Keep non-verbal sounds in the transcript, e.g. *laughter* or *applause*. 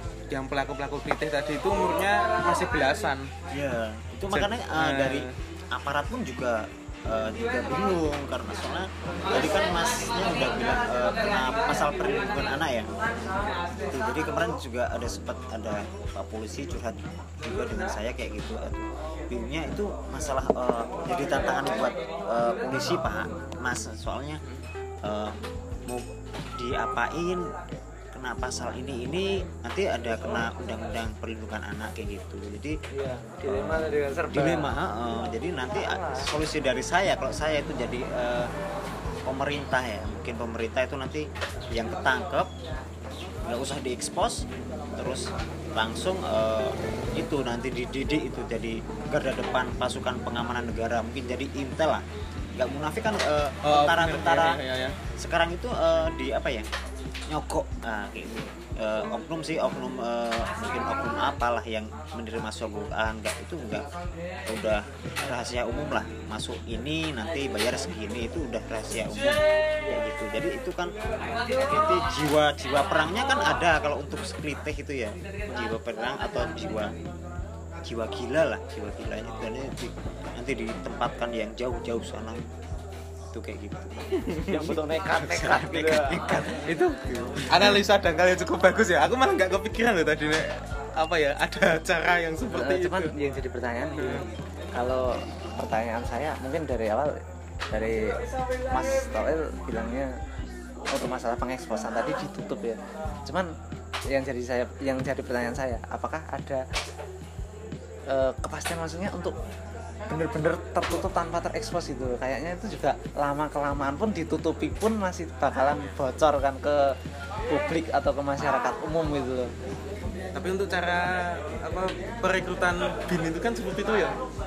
yang pelaku-pelaku kritis tadi itu umurnya masih belasan. ya itu makanya eh. dari aparat pun juga eh, juga bingung karena soalnya tadi kan masnya udah kena pasal perlindungan anak ya Itu, jadi kemarin juga ada sempat ada pak polisi curhat juga dengan saya kayak gitu Aduh, bingungnya itu masalah eh, jadi tantangan buat eh, polisi pak mas soalnya eh, mau diapain kena pasal ini ini nanti ada kena undang-undang perlindungan anak kayak gitu jadi Iya, dilema dengan serba. dilema heeh. jadi nanti ah, solusi dari saya kalau saya itu jadi eh, pemerintah ya. Mungkin pemerintah itu nanti yang ketangkep nggak usah diekspos terus langsung eh, itu nanti dididik itu jadi garda depan pasukan pengamanan negara. Mungkin jadi intel lah. Nggak munafik kan eh, Oh, tentara-tentara bener, ya, ya, ya. sekarang itu eh, di apa ya? Nyogok. Nah kayak gitu Eh, oknum sih oknum eh, mungkin oknum apalah yang menerima sogokan enggak. Itu enggak udah rahasia umum lah. Masuk ini nanti bayar segini itu udah rahasia umum. Kayak gitu. Jadi itu kan itu jiwa jiwa perangnya kan ada kalau untuk sekelitih itu ya. Jiwa perang atau jiwa jiwa gila lah jiwa gila itu nanti, nanti ditempatkan yang jauh-jauh sana itu kayak gitu *laughs* yang butuh nekat nekat gitu. Itu analisa dangkal yang cukup bagus ya. Aku malah nggak kepikiran loh tadi Nek. apa ya ada cara yang Eh, seperti cuman itu. yang jadi pertanyaan gini, kalau pertanyaan saya mungkin dari awal dari Mas Toel bilangnya untuk masalah pengeksposan tadi ditutup ya. Cuman yang jadi saya yang jadi pertanyaan saya, apakah ada eh, kepastian maksudnya untuk bener-bener tertutup tanpa terekspos itu kayaknya itu juga lama kelamaan pun ditutupi pun masih bakalan bocor kan ke publik atau ke masyarakat umum gitu loh Tapi untuk cara apa perekrutan bin itu kan seperti itu ya.